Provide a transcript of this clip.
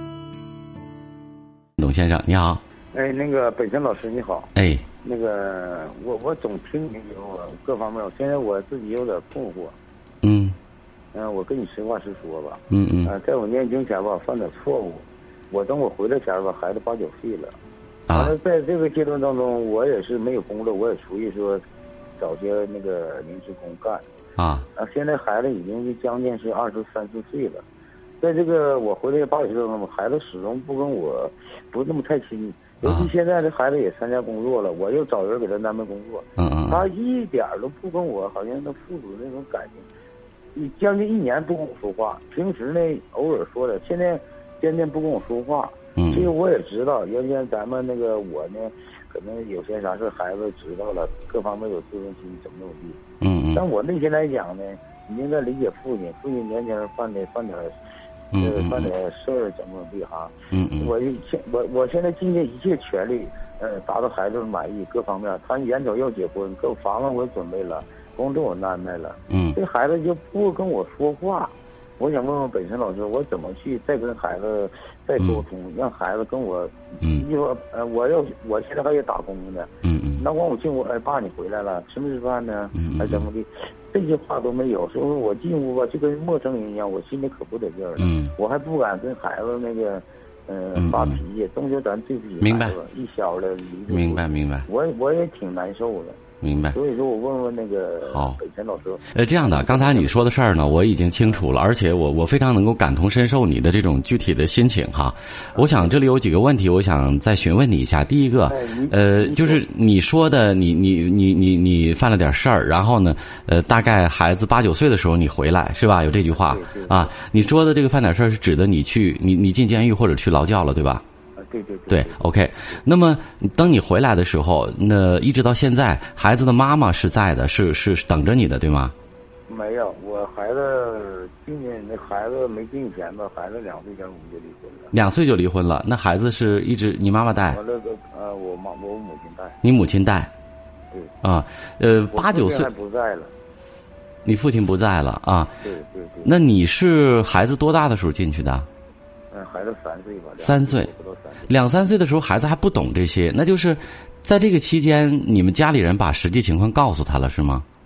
董先生，你好，哎，那个北辰老师你好，哎，那个我我总听你给我各方面，现在我自己有点困惑。嗯嗯、我跟你实话实说吧，嗯嗯呃，在我年轻前吧犯点错误，我等我回来前吧，孩子八九岁了。完啊了，在这个阶段当中，我也是没有工作，我也出去说找些那个临时工干。啊啊，现在孩子已经将近是二十三四岁了，在这个我回来八九岁了嘛，孩子始终不跟我不那么太亲，尤啊其现在这孩子也参加工作了，我又找人给他安排工作，嗯嗯他嗯一点儿都不跟我好像那父子那种感情，你将近一年不跟我说话，平时呢偶尔说的，现在天天不跟我说话，所以嗯我也知道，原先咱们那个我呢，可能有些啥事儿孩子知道了，各方面有自尊心，怎么怎么地。嗯但我内心来讲呢，你应该理解父亲，父亲年轻人犯的犯点儿，呃，嗯犯嗯点事儿怎么地哈。嗯嗯，我一现我我现在尽尽一切全力，呃，达到孩子的满意各方面。他眼瞅要结婚，各房子我也准备了，工作我安排了，嗯这孩子就不跟我说话。我想问问本身老师，我怎么去再跟孩子再沟通，让孩子跟我，嗯因为我呃，我要我现在还得打工呢，嗯嗯那光我进屋，哎，爸，你回来了，吃没吃饭呢嗯嗯？还怎么的？这些话都没有，所以说我进屋吧，就跟陌生人一样，我心里可不得劲儿了。嗯我还不敢跟孩子那个，呃嗯，发脾气，东西咱对不起明白孩子，一小的离不明。白明白我也我也挺难受的，明白。所以说我问问那个好北辰老师，呃，这样的，刚才你说的事儿呢，我已经清楚了，而且我我非常能够感同身受你的这种具体的心情哈。我想这里有几个问题，我想再询问你一下。第一个哎，你呃，你就是你说的，你你你你你犯了点事儿，然后呢，呃，大概孩子八九岁的时候你回来是吧？有这句话对对啊。你说的这个犯点事儿是指的你去你你进监狱或者去劳教了对吧？啊对对对，OK。那么当你回来的时候，那一直到现在，孩子的妈妈是在的，是是是等着你的对吗？没有，我孩子今年那孩子没进前吧，孩子两岁前我们就离婚了，两岁就离婚了，那孩子是一直你妈妈带，完了都呃我妈我母亲带，你母亲带对。啊？呃，嗯我八九父亲岁还，不在了，你父亲不在了啊？对对对。那你是孩子多大的时候进去的？嗯，孩子三岁吧，两三岁不到三岁。两三岁的时候，孩子还不懂这些，那就是在这个期间，你们家里人把实际情况告诉他了，是吗？